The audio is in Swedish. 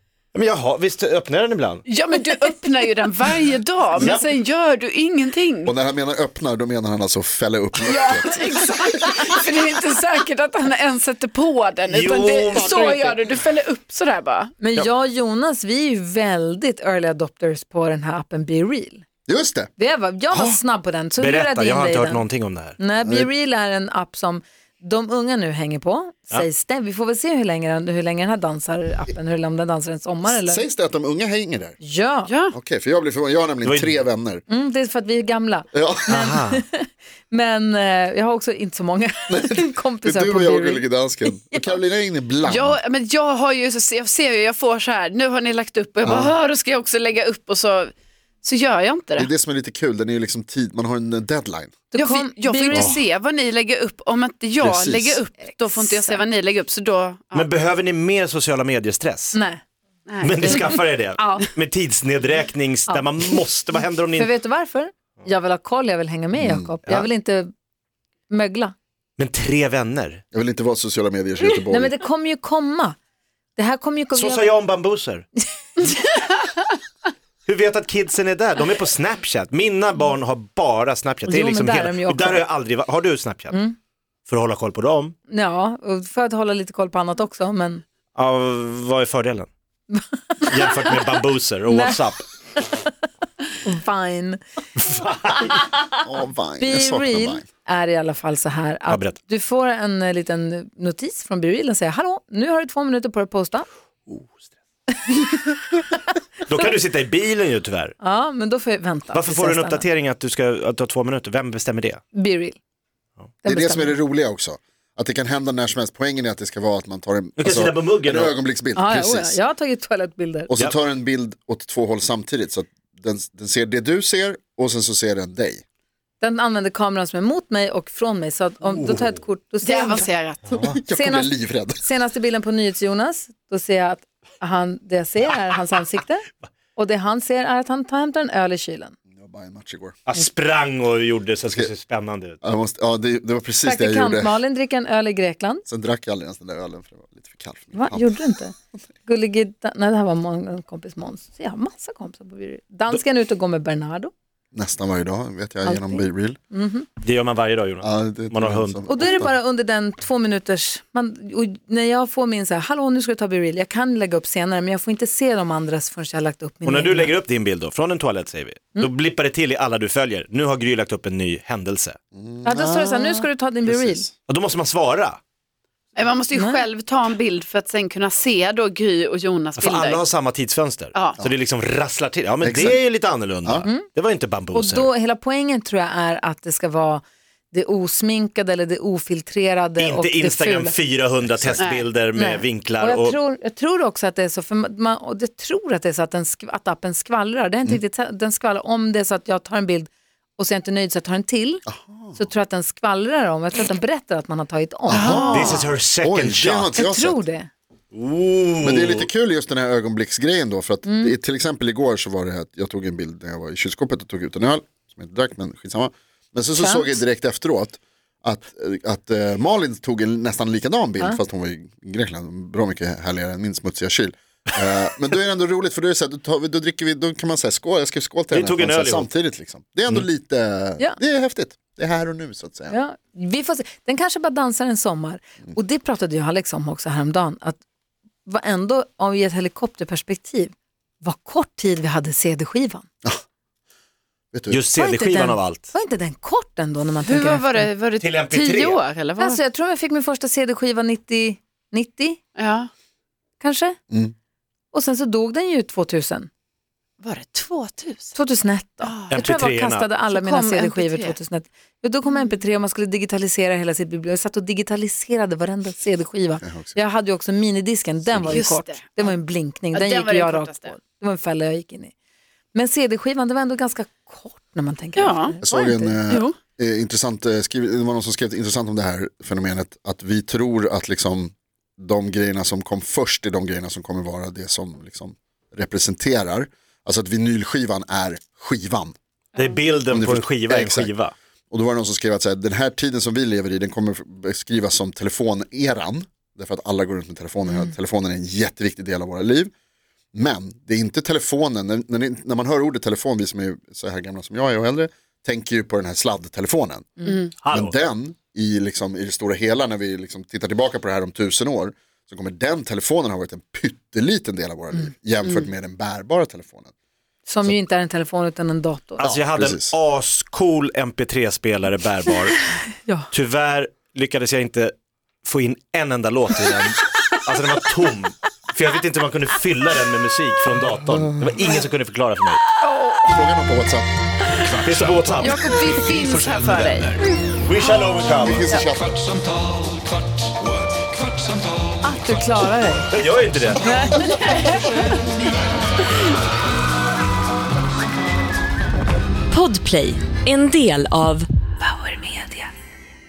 Men jaha, visst öppnar jag den ibland? Ja men du öppnar ju den varje dag men Ja. sen gör du ingenting. Och när han menar öppnar, då menar han alltså fälla upp Ja, exakt. För det är inte säkert att han ens sätter på den. Utan Jo, det, så absolut. gör du, du fäller upp sådär bara. Men jag och Jonas, vi är ju väldigt early adopters på den här appen Be Real. Just det, Det var, jag var snabb på den, så lurade Berätta, in jag har dig i inte hört den. någonting om det här. Nej, Be Real är en app som de unga nu hänger på, sägs det. Vi får väl se hur länge, den- hur länge den här dansar appen, hur länge om den dansar en sommar eller? sägs det att de unga hänger där? Okej, Ja, Ja. för jag blir förvånad, jag har Det var nämligen ju- tre vänner. Mm, det är för att vi är gamla. Ja. Aha. Men eh, jag har också inte så många Det kompisar är du på och jag och Be Gullige Real. Dansken. Och Carolina är inne bland. Jag, men jag har ju, så, jag ser ju, jag får så här, nu har ni lagt upp och jag bara, "Ah, då ska jag också lägga upp och så, så gör jag inte Det är det. det som är lite kul, den är ju liksom tid, man har en eh, deadline. Du Jag, kom- får- jag får Be inte Real- se vad ni lägger upp, om inte jag Precis. lägger upp, då får inte jag se vad ni lägger upp. Så då, ja. Men behöver ni mer sociala mediestress? Nej, Men ni Mm. skaffar er det? Ja. Med tidsnedräkning där man måste, vad händer om ni för inte... vet du varför? Jag vill ha koll, jag vill hänga med Mm, Jakob. Jag vill inte mögla. Men tre vänner? Jag vill inte vara sociala medier i Göteborg. Nej men det kommer ju komma. Det här kommer ju komma. Så sa jag om bambuser. Hur vet att kidsen är där? De är på Snapchat. Mina barn har bara Snapchat. Det är Jo, men liksom där hela... är de ju Och där också. Mm. har jag aldrig varit. Har du Snapchat? För att hålla koll på dem? Ja, och för att hålla lite koll på annat också. Men Ja, vad är fördelen? Jämfört med bambuser och WhatsApp. fine. Ja, Vine. Be Jag saknar real Vine. är i alla fall så här Ja, att berätta. du får en eh, liten notis från Be real och säger hallå, nu har du två minuter på dig att posta. Då kan du sitta i bilen ju tyvärr. Ja, men då får jag vänta. Varför tills får du jag en stannar. uppdatering att du, ska, att du har två minuter? Vem bestämmer det? Be real. Det är det som är det roliga också. Att det kan hända när som helst. Poängen är att det ska vara att man tar en, alltså, kan sitta på muggen en och- ögonblicksbild. Ah, Ja, oh, ja, oja. precis. jag har tagit toalettbilder. Och så Ja. tar en bild åt två håll samtidigt. Så att den, den ser det du ser och sen så ser den dig. Den använder kameran som är mot mig och från mig. Så att om, då tar jag ett kort. Då det ser är jag, avancerat. Jag kommer Ah, Senast- bli livrädd. senaste bilden på NyhetsJonas, då ser jag att han, det jag ser är hans ansikte. Och det han ser är att han tar hämtar en öl i kylen. Jag var en match igår. Mm. Jag sprang och gjorde så att det skulle se spännande ut. Jag måste, ja, det, det var precis det jag gjorde. Praktikant-Malin dricker en öl i Grekland. Sen drack jag aldrig ens den där ölen för det var lite för kall för min Va? hand. Gjorde du inte? Gullige, Dan- nej det här var många- en kompis Måns. Så jag har massa kompisar på Birre. Dansken är ute och går med Bernardo. Nästan varje dag vet jag genom Alltid. B-reel. Det gör man varje dag Jonas. Ja, det- Man har hund. som- Och då är det bara under den två minuters, man, och när jag får min så här, hallå nu ska du ta Birreel, jag kan lägga upp senare men jag får inte se de andras förrän jag har lagt upp min Och när du egen. lägger upp din bild då, från en toalett säger vi, Mm. då blippar det till i alla du följer. Nu har Gry lagt upp en ny händelse. Ja, då står det så här, nu ska du ta din Birreel. Precis. Och då måste man svara. Nej, Man måste ju själv ta en bild för att sen kunna se då Gry och Jonas För alla har bilder. samma tidsfönster. Ja. Så det liksom rasslar till. Ja men Exakt. det är lite annorlunda. Det var inte Mm. Och bambuser. då, hela poängen tror jag är att det ska vara det osminkade eller det ofiltrerade och inte det Instagram fula. 400 testbilder med Nej. vinklar. Och jag, och- tror, jag tror också att det är så, för man, och det tror att det är så att, den skv, att appen skvallrar. Det är inte Mm. riktigt, den skvallrar om det är så att jag tar en bild och så är jag inte nöjd så jag tar en till. Så tror jag att den skvallrar om, jag tror att den berättar att man har tagit om. This is her second Oj, det har shot. inte Jag jag sett. tror det. Men det är lite kul just den här ögonblicksgrejen då. För att Mm. det- till exempel igår så var det att jag tog en bild när jag var i kylskåpet och tog ut en öl. Som jag inte drack men skitsamma. Men sen så, Skönt. såg jag direkt efteråt att, att eh, Malin tog en nästan likadan bild fast hon var i Grekland. Bra mycket härligare än min smutsiga kyl. Eh, men då är det ändå roligt för då, är det så här, då, tar vi, då dricker vi, då kan man säga skål, jag skrev skål till Vi henne. tog Man en säger öl ihop. Mm. samtidigt liksom. Det är ändå lite, Ja. det är häftigt. Det är här och nu så att säga. Ja, vi får se. Den kanske bara dansar en sommar. Mm. Och det pratade ju Alex om också häromdagen. Att var ändå, om i ett helikopterperspektiv, vad kort tid vi hade CD-skivan. Vet du? Just Var inte den- CD-skivan av allt. Var inte den kort ändå när man Hur tänker var, efter? var det? Var det Till MP3. tio år eller? Vad? Alltså, jag tror jag fick min första CD-skiva 90, 90 ja. kanske. Mm. Och sen så dog den ju 2000. Var det 2000? 2001 då. Ah. Jag tror jag MP3-orna. bara kastade alla Så mina kom CD-skivor MP3. 2001. Ja, då kom Mm. MP3 och man skulle digitalisera hela sitt bibliotek. Jag satt och digitaliserade varenda CD-skiva. Jag hade ju också minidisken, den var ju Just kort. det. Det. var ju en blinkning, Ja, den, den var gick den jag rakt kortaste. på. Det var en fälla jag gick in i. Men CD-skivan, det var ändå ganska kort när man tänker Ja. efter. Jag Var såg det en inte? eh, Jo. eh, intressant, eh, skriv, det var någon som skrev intressant om det här fenomenet, att vi tror att liksom de grejerna som kom först är de grejerna som kommer vara det som liksom representerar. Alltså att vinylskivan är skivan. Det är bilden på en skiva, är en Exakt. skiva. Och då var det någon som skrev att så här, den här tiden som vi lever i den kommer beskrivas som telefoneran. Därför att alla går runt med telefonen. Telefonen är en jätteviktig del av våra liv. Men det är inte telefonen, när, när, ni- när man hör ordet telefon, vi som är så här gamla som jag är och äldre, tänker ju på den här sladdtelefonen. Men Hallå. den, i, liksom, i det stora hela, när vi liksom tittar tillbaka på det här om tusen år, så kommer den telefonen ha varit en pytteliten del av våra liv jämfört med den bärbara telefonen. Som ju inte är en telefon utan en dator. Alltså jag hade precis. en ascool MP3-spelare bärbar. Ja. Tyvärr lyckades jag inte få in en enda låt i den. Alltså den var tom. För jag vet inte om man kunde fylla den med musik från datorn. Det var ingen som kunde förklara för mig. Fråga någon på WhatsApp. Finns det på WhatsApp? Jakob, vi finns här för dig. We shall overcome. Det finns en chatt. Kvartsamtal, kvart, what? kvartsamtal, Att du klarar dig. Jag gör inte det. Podplay, en del av Power Media.